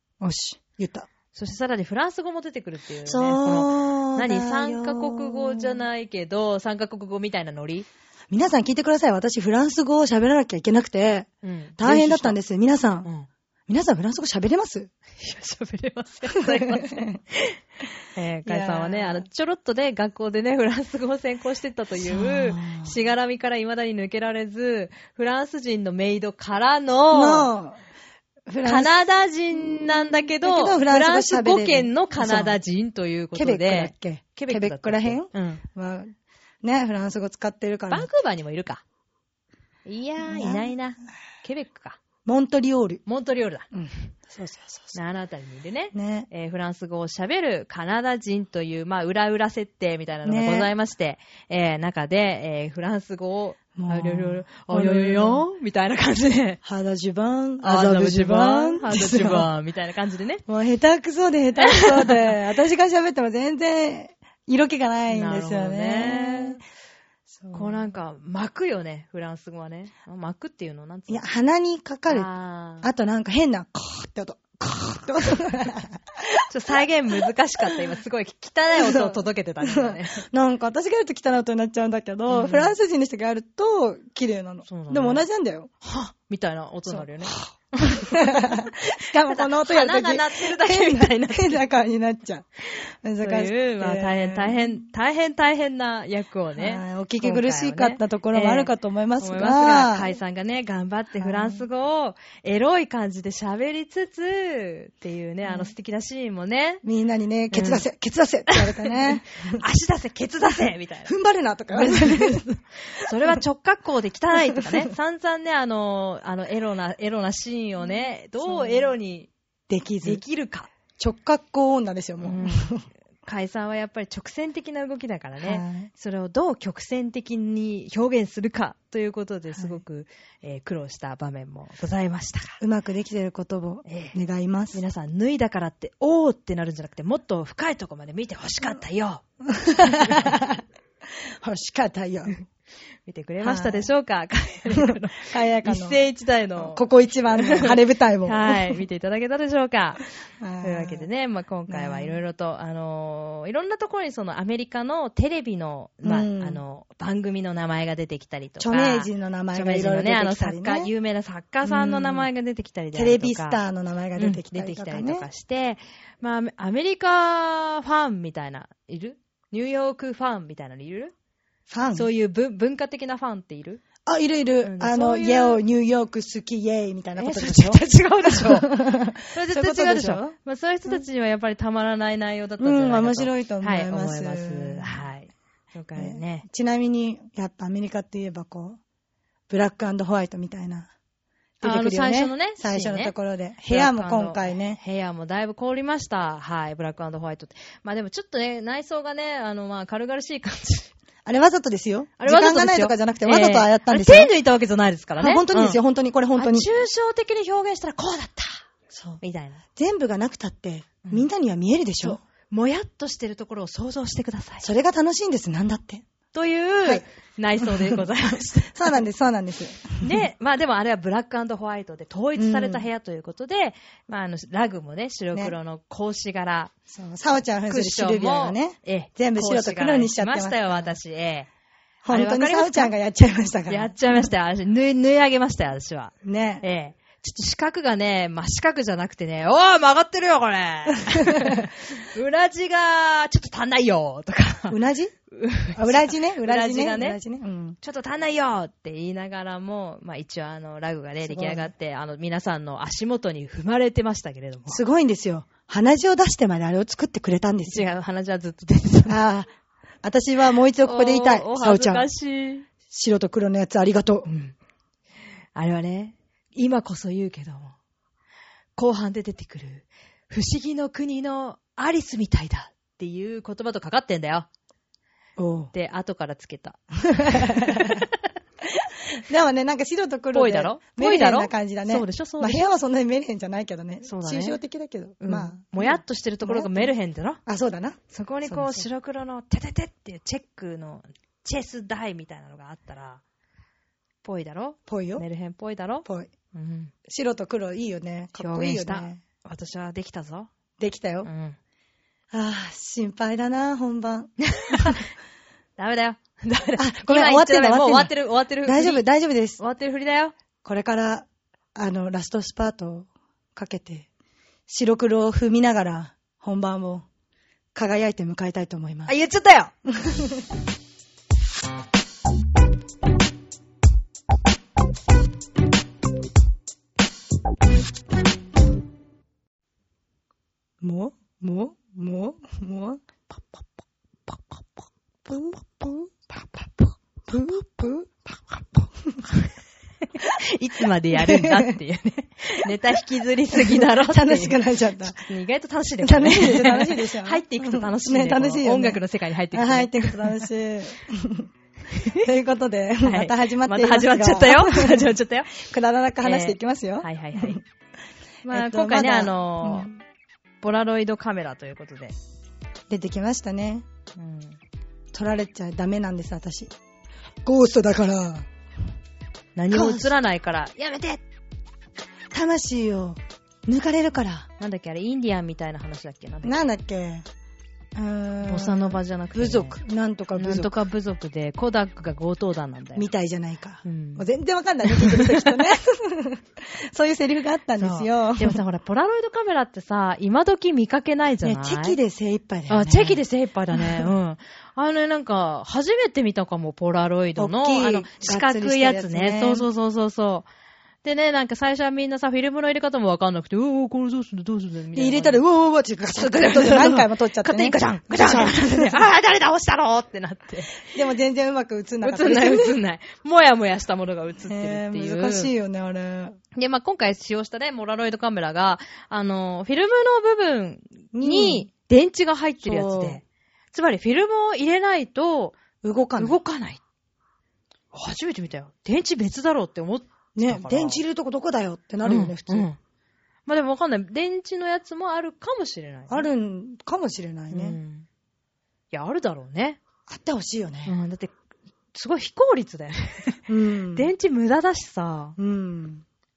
う。う。よし、言った。そしてさらにフランス語も出てくるっていうね。そうこのだ何よ。三カ国語じゃないけど、三カ国語みたいなノリ皆さん聞いてください。私、フランス語を喋らなきゃいけなくて、うん。大変だったんですす。皆さ、うんん。いや、皆さんフランス語喋れます喋れません。すいませ ん。えー、かえさんはいね、やーあの、ちょろっとね、学校でね、フランス語を専攻してたというそ、うしがらみから未だに抜けられず、フランス人のメイドからの、の、フラカンス、ナダ人なんだけど、だけどフフラランンスス語喋れ語る圏のカナダ人というこケとベで、ックだっけケベックだったっけらへんうん。は、ね、フランス語使ってるかバンらク。ーバーにもいるか。いやー、いないな。ケベックか。モントリオール。モントリオールだ。うん。そうそうそうそあのあたりにいるねう。。ね。えーフランス語を喋るカナダ人という、まあ、裏裏設定みたいなのがねございまして、えー中で、えーフランス語を、もうありょりょありょりょみたいな感じで、ハダジュバン、あぶじばんアあぶザブじジュバばン。んみたいな感じでね。もう下手くそで下手くそで、 私が喋っても全然色気がないんですよなるほどねね。そうこうなんか、巻くよね、フランス語はね。あ巻くっていうのなんつういのや、鼻にかかる。あーあとなんか変な、カーって音。カーって音が。ちょっと再現難しかった。今すごい汚い音を届けてたね。 今ねなんか私がやると汚い音になっちゃうんだけど、うんフランス人の人がやると綺麗なの。そうだねでも同じなん だよ。みたいな音になるよね。しかもこの音やるとき、花が鳴ってるだけみたいな。変な顔になっちゃう。難しとくていう、まあ大変大変、大変大変な役をはねい。お聞き苦しかったところもあるかと思いますがええ思カイさんがね、頑張ってフランス語をエロい感じで喋りつつ、っていうね、あの素敵なシーンもね、 みんなにね、ケツ出せ、ケツ出せって言われたね。足出せ、ケツ出せみたいな。 踏ん張るな とか言われてね。それは直角行で汚いとか ね、散々ね、あの、あの、エロな、エロなシーンをね、どうエロにできでず。きるか。直角行女ですよ、もう。解散はやっぱり直線的な動きだからね、はいそれをどう曲線的に表現するかということですごく、えー苦労した場面もございましたが、うまくできてることをええ願います。皆さん脱いだからって、おーってなるんじゃなくて、もっと深いとこまで見てほしかったよ。欲しかった よ。見てくれましたでしょう か、一かやかの。世一代 の。ここ一番の晴れ舞台を。はい、見ていただけたでしょうか。はいというわけでね、まあ、今回はいろいろと、あのーいろんなところにそのアメリカのテレビの、まあ、うんあの、番組の名前が出てきたりとか。著名人の名前がいろい著名人ろ出のね、あのてきた作り家、ね。有名な作家さんの名前が出てきたりだとテか、レビスターの名前が出てきたうん出りてときたかりとねか。して、まあ、アメリカファンみたいな、いるニューヨークファンみたいなのいる、ファンそういう文文化的なファンっているあ、いるいうる。んあその、ういうイエオ、ニューヨーク好きイエイみたいなことでしょえそれ絶対違うで しょそれ絶対違うでしそういうこょとでしょまあ、そういう人たちにはやっぱりたまらない内容だったんじゃないかと、うん面白いと思いまはすい、思います。はい。そうかね。ちなみに、やっぱアメリカって言えばこう、ブラックホワイトみたいな。出てくるよね。あの最初のね最初のところで。部ブラ屋ックも今回ね。部屋もだいぶ凍りました。はい、ブラックホワイトって。まあでもちょっとね、内装がね、あの、まあ軽々しい感じ。あれわざとですよ。あれわざとで時間がなすいよとかじゃなくて、わざとああやったんですよ。ええあれ手抜いたわけじゃないですからね。あ本当にですよ、うん本当に。これ本当にあ。抽象的に表現したらこうだったそうみたいな。全部がなくたって、みんなには見えるでしょ。もやっとしてるところを想像してください。それが楽しいんです、なんだって。という、はい内装でございました。 そうなんです、そうなんです。で、まあでもあれはブラックホワイトで統一された部屋ということで、まああの、ラグもね、白黒の格子柄、そう、サオちゃん扮すクッるシショルンビアがも、ね、ええ全部白と黒にしちゃって格ま子柄にしましすたよ、私。えあれ本当にわかりますかサオちゃんがやっちゃいましたか え。やらっ。ちゃいましたよ。私、縫い、縫い上げましたよ、私は。ね。ええ。ちょっと四角がね、真四角じゃなくてね、おー曲がってるよ、こ れ裏地が、ちょっと足んないよとか。う なじあ、うらじね、うらじね。裏地がねうらじね。うん。ちょっと足んないよって言いながらも、まあ一応あの、ラグがね、す出ご来い上がって、あの、皆さんの足元に踏まれてましたけれども。すごいんですよ。鼻血を出してまであれを作ってくれたんです違よ。う、鼻じゃずっと出てた。ああ。私はもう一度ここで言いたいお。おサオ恥ちずゃかん。しい。白と黒のやつありがとう。あれはね、今こそ言うけども、後半で出てくる、不思議の国のアリスみたいだっていう言葉とかかってんだよ。おうで、後からつけた。でもね、なんか白と黒で。ぽいだろメリぽいだヘンろな感じだね。そうでしょそうまでしあょ部屋はそんなにメリヘンじゃないけどね。そうだね抽象的だけど。うんまあ。もやっとしてるところがメルヘンだろあ、そうだな。そこにそうこそうう白黒のテテテっていうチェックのチェス台みたいなのがあったら、ぽいだろぽいよメ。ルヘンっぽいだろぽい。うん。白と黒いいよね。かっこ表いい現よしたね。。私はできたぞ。できたよ。うん。ああ、心配だな、本番。ダメだよ。ダメだよ。あごめん今言っちゃダメもう終終わわっっててる、終わってる。大丈夫、終大丈夫です。わってる振りだよ。これから、あの、ラストスパートをかけて、白黒を踏みながら、本番を輝いて迎えたいと思います。あ、言っちゃったよももももパッパッパッパッパッパッパッパッパッパッパッパッパッパッパッ いつまでやるんだっていうね。ネタ引きずりすぎだろっていう楽しくなっち ゃった。意外と楽しいね。楽しいでこしょれ楽しいでしょ 入っていくと楽しいね。ね楽しいよこねの音楽の世界に入っていくとね。入ってくと楽しい。 ということはで、いまた始まっていまた始すがまっちゃったよ。。 始まっちゃったよ。 くだらなく話していきますよ。はいはいはい。まえあ、っと今回ね、まだあのうー、んポラロイドカメラということで。出てきましたね。うん撮られちゃダメなんです、私。ゴーストだから、何も映らないから、やめて魂を抜かれるから。なんだっけあれ、インディアンみたいな話だっけなんだっなんだっけうーけん。ボサノバじゃなくてね。部族。なんとか部なんと族。か部族で、コダックが強盗団なんだよ。みたいじゃないか。うんもう全然わかんないね、聞いてる人き っとね。そういうセリフがあったんですよ。そうでもさ、ほら、ポラロイドカメラってさ、今時見かけないじゃない、ね、チェキで精一杯だよね。あ、チェキで精一杯だ ね。うん。あれなんか、初めて見たかも、ポラロイドの、大きいあの、四角いやつがっつりしてるやつねね。そうそうそうそうそう。でね、なんか最初はみんなさ、フィルムの入れ方もわかんなくて、うおーこれどうすんだ、どうすんだ、みたでいな。入れたら、うわうわってガチャガチャって何回も取っちゃって、勝手ね。にガチャン、ガチャンってなって、あー、誰だ、押したろってなって。でも全然うまく映ん なかった映んですない、よね。映んない。もやもやしたものが映ってるってえいーう。難しいよね、あれ。で、まあ、今回使用したね、モラロイドカメラが、あの、フィルムの部分に電池が入ってるやつそうで、つまりフィルムを入れないと動かない。動かない。初めて見たよ。電池別だろうって思ってね、電池いるとこどこだよってなるよね、普通。うんまあでもわかんない。電池のやつもあるかもしれない、あるんかもしれないね。うんいや、あるだろうね。あってほしいよね。うん、だって、すごい非効率だよね。うん。電池無駄だしさ。うん。